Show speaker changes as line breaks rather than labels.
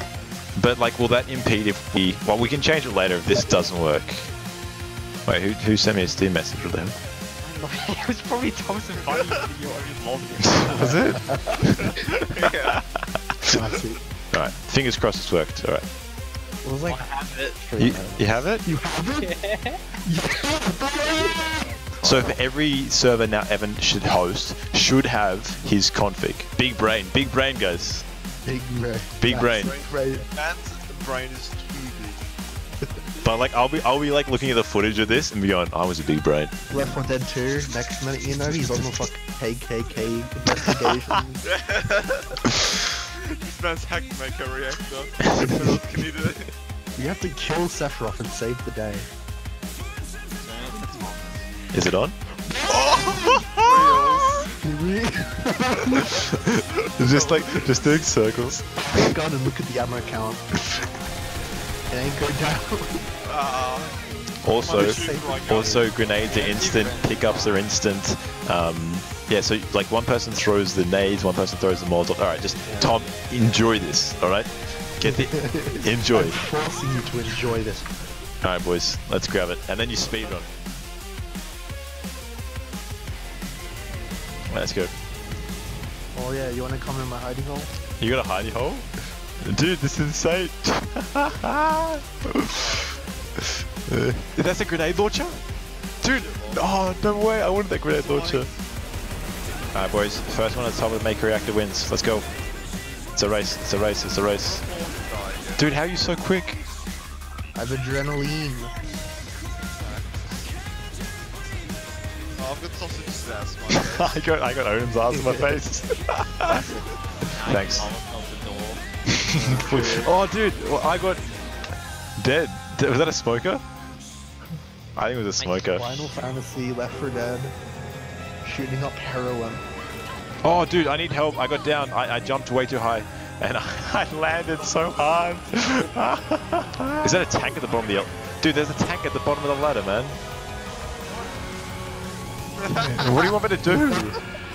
But like, will that impede if we? Well, we can change it later if this doesn't work. Wait, who who sent me a Steam message with them?
it was probably Thompson Bunny video of his lobby.
Was it?
yeah.
All right, fingers crossed it's worked. All right,
It like
I have it.
you, you have it.
You have it?
So for every server now Evan should host should have his config. Big brain, big brain, guys.
Big brain.
Big brain.
Brain.
Man's brain is too big.
But like, I'll be I'll be like looking at the footage of this and be going, I was a big brain.
Left 4 Dead 2. Next minute, you know, he's on the fuck KKK investigations.
this man's hacked Mako Reactor. what else can he do?
you have to kill Sephiroth and save the day.
Is it on? Oh just like just doing circles.
Thank God and look at the ammo count. It ain't going down.
Ah,
Also,
Punch you like
also grenades are instant, pickups are instant. Um, yeah, so like one person throws the nades, one person throws the molotov. All right, just Tom, enjoy this. All right, get the enjoy.
I'm forcing you to enjoy this.
All right, boys, let's grab it, and then you speed run. Let's go.
Oh yeah, you wanna come in my hiding hole?
You got a hidey hole? Dude, this is insane. That's a grenade launcher? Dude, oh, no way, I wanted that grenade launcher. Alright, boys, first one at the top of the Mako Reactor wins. Let's go. It's a race, it's a race, it's a race. Dude, how are you so quick?
I have adrenaline.
Oh, I've got sausage's ass, my
I got, I got Odin's ass in my face. Thanks. oh, dude, well, I got dead. Was that a smoker? I think it was a smoker.
Final Fantasy, Left 4 Dead. Shooting up heroin.
Oh, dude, I need help. I got down. I, I jumped way too high. And I, I landed so hard. Is that a tank at the bottom of the... el- Dude, there's a tank at the bottom of the ladder, man. What do you want me to do?